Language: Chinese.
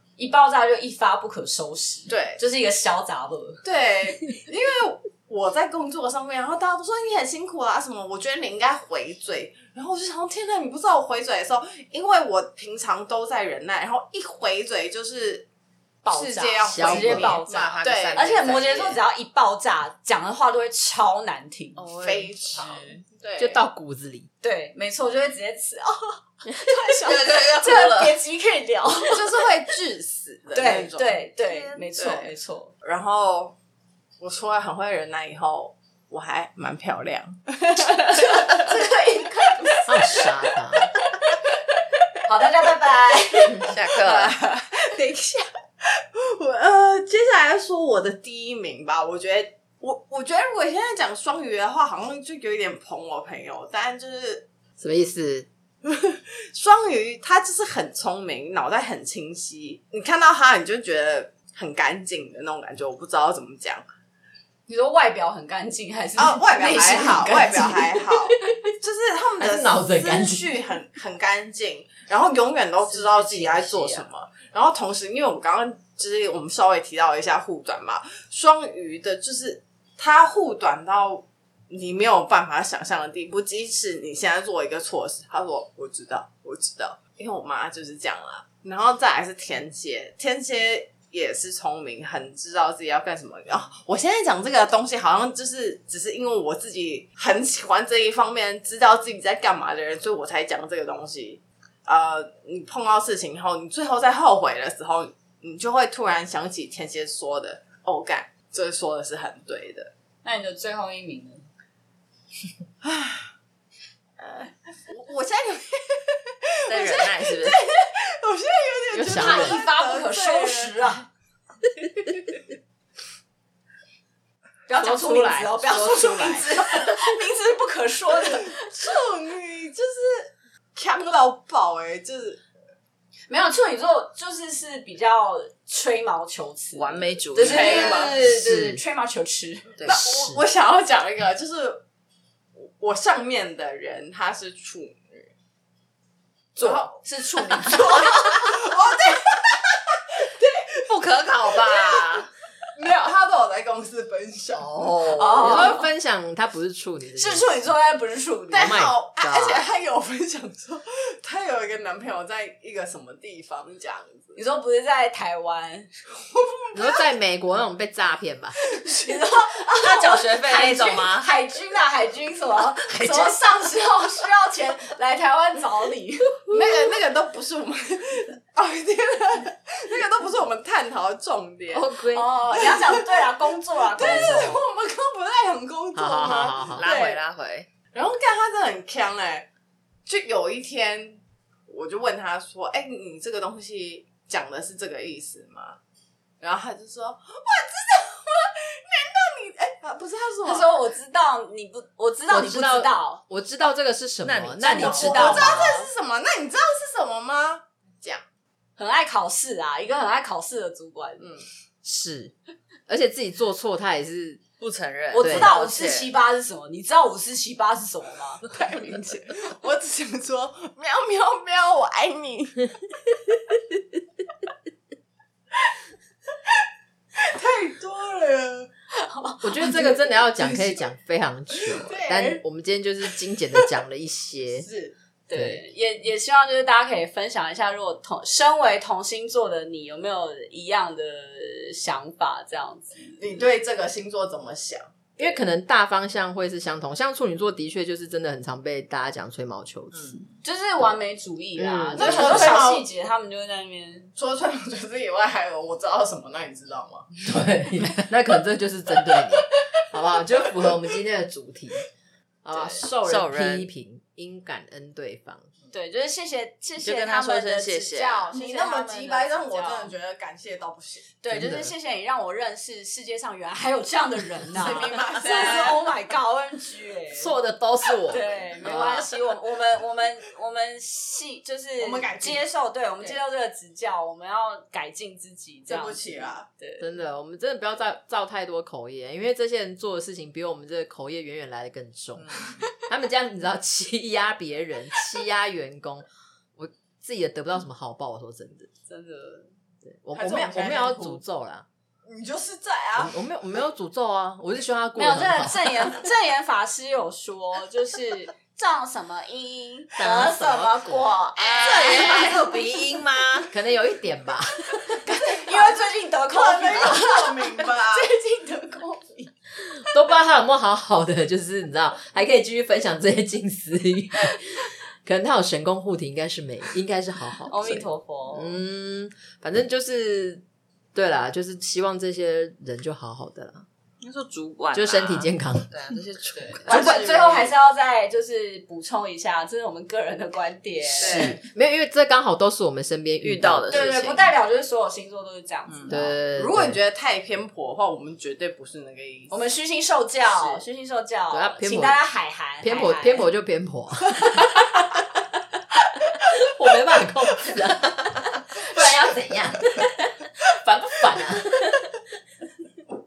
一爆炸就一发不可收拾，对就是一个小杂货。对，因为我在工作上面，然后大家都说你很辛苦啊什么，我觉得你应该回嘴。然后我就想说，天哪，你不知道我回嘴的时候，因为我平常都在忍耐，然后一回嘴就是爆世炸界要小毁鬼灭爆炸骂他个对三而天且三摩羯座夜只要一爆炸，讲的话都会超难听。哦非常对，就到骨子里。对，没错，就会直接吃哦。突然想，对对要这哭个了别集可以聊。就是会致死的那对种。对对，天没错对没错。然后我除了很会忍耐以后，我还蛮漂亮。这个应该好傻吧？好，大家拜拜。下课了，等一下，我呃，接下来说我的第一名吧。我觉得我我觉得如果现在讲双鱼的话，好像就有一点捧我朋友，但就是 什么意思？双鱼他就是很聪明，脑袋很清晰，你看到他你就觉得很干净的那种感觉。我不知道怎么讲你说外表很干净还是？啊、外表内 还心很好，干净外表还好，就是他们还是脑子很的干思净绪很很干净，然后永远都知道自己在做什么。然后同时，因为我们刚刚就是我们稍微提到一下护短嘛，双鱼的就是他护短到你没有办法想象的地步，即使你现在做一个错事，他说我知道，我知道，因为我妈就是这样啦。然后再来是天蝎，天蝎也是聪明，很知道自己要干什么。然后我现在讲这个东西，好像就是只是因为我自己很喜欢这一方面，知道自己在干嘛的人，所以我才讲这个东西。呃，你碰到事情以后，你最后在后悔的时候，你就会突然想起天蝎说的“哦，干”，这说的是很对的。那你的最后一名呢？我我现在有在忍耐是不是？我现在有点觉得又想我忍在得罪人。啊！ 不要讲出名字哦，不要说出名字，名字是不可说的。处女就是强到爆哎、就是 没有处女座就是是比较吹毛求疵，完美主义，对，对对吹对嘛对对对，是吹毛求疵。对那是我我想要讲一个，就是我我上面的人他是处女，然后哦座 是处女座，不可考吧？没有他都有在公司分手，Oh 哦，我哦，说分享他不是处女，是处女座， 但不是处女。但 my 好，啊 God 而且他有分享说 他有一个男朋友在一个什么地方这样子，你说不是在台湾，你说在美国那种被诈骗吧？ 你说那缴学费那 种吗？海军啊，海军什么海什军么上时候需要钱来台湾找你，那个那个都不是我们，哦天哪，那个都不是我们探讨的重点。哦，归哦，你要讲对啦，工作啦，工就是作。我们刚刚不是在讲工作吗？好好好好好拉对回拉回，然后干他真的很强哎、就有一天我就问他说：“哎、你这个东西讲的是这个意思吗？”然后他就说：“我知道吗？难道你哎、啊不是他说他说：“我知道你不，我知道我你不知知道道。我知道这个是什么，那那你你知知道道我知道吗？这是什么？那你知道是什么吗？”这样，很爱考试啊，一个很爱考试的主管。嗯，是，而且自己做错，他也是不承认。我知道对五四七，八是什么，你知道五四七八是什么吗？太明显。我只想说，喵喵喵，我爱 你。太多了，我觉得这个真的要讲，可以讲非常久对，。但我们今天就是精简的讲了一些是对对，也也希望就是大家可以分享一下，如果同身为同星座的你，有没有一样的想法？这样子，你对这个星座怎么想？因为可能大方向会是相同，像处女座的确就是真的很常被大家讲吹毛求疵，就是完美主义啦，嗯就是很多小细节，他们就会在那边。除了吹毛求疵以外，还有我知道什么？那你知道吗？对，那可能这就是针对你，好不好？就符合我们今天的主题，好吧？对受受人人批评，应感恩对方。对，就是谢谢谢就谢跟他们说的声指谢谢教，谢你谢那他么们鸡掰，指让我教真的觉得感谢到不行。对，就真是的谢谢你让我认识世界上原来还有这样的人 呐、随便骂啊，谁真的是 Oh my God，OMG 哎、错的都是我，对，没好吧关系，我我们我们我们系就是我们改进接受，对我们对接受这个指教，我们要改进自己，这对样不子起啦，对，真的，我们真的不要造造太多口业，因为这些人做的事情比我们这个口业远远来的更重。 他们这样你知道欺压别人、 欺压员工，我自己也得不到什么好报。我说真的，真的对我还我是没有我们现我在没有要在哭诅咒啦，你就是在嗯啊，我我没有我没有诅咒啊，我是希望他过没得有。很这好个正言正言法师有说，就是种什么因得得什什么么果果，这人还有鼻音吗？ 可能有一点吧。因为最近得我没 COVID，有共 鸣吧？最近得 COVID。都不知道他有没有好好的，就是你知道，还可以继续分享这些近思语。可能他有神功护体，应该是没，应该是好好。嗯阿弥陀佛，嗯，反正就是对啦，就是希望这些人就好好的啦。应该说主管啊就是身体健康。对啊，这些主 管主管最后还是要再就是补充一下，这是我们个人的观点。是没有，因为这刚好都是我们身边遇到的的对对事对，情不代表就是所有星座都是这样子嗯对。的。对，如果你得觉得太偏颇的话，我们绝对不是那个意思。我们虚心受教，是虚心受教对啊，偏颇请大家海涵。偏颇海涵偏颇就偏颇， 我没办法控制啊，不然要怎样？烦不烦 啊？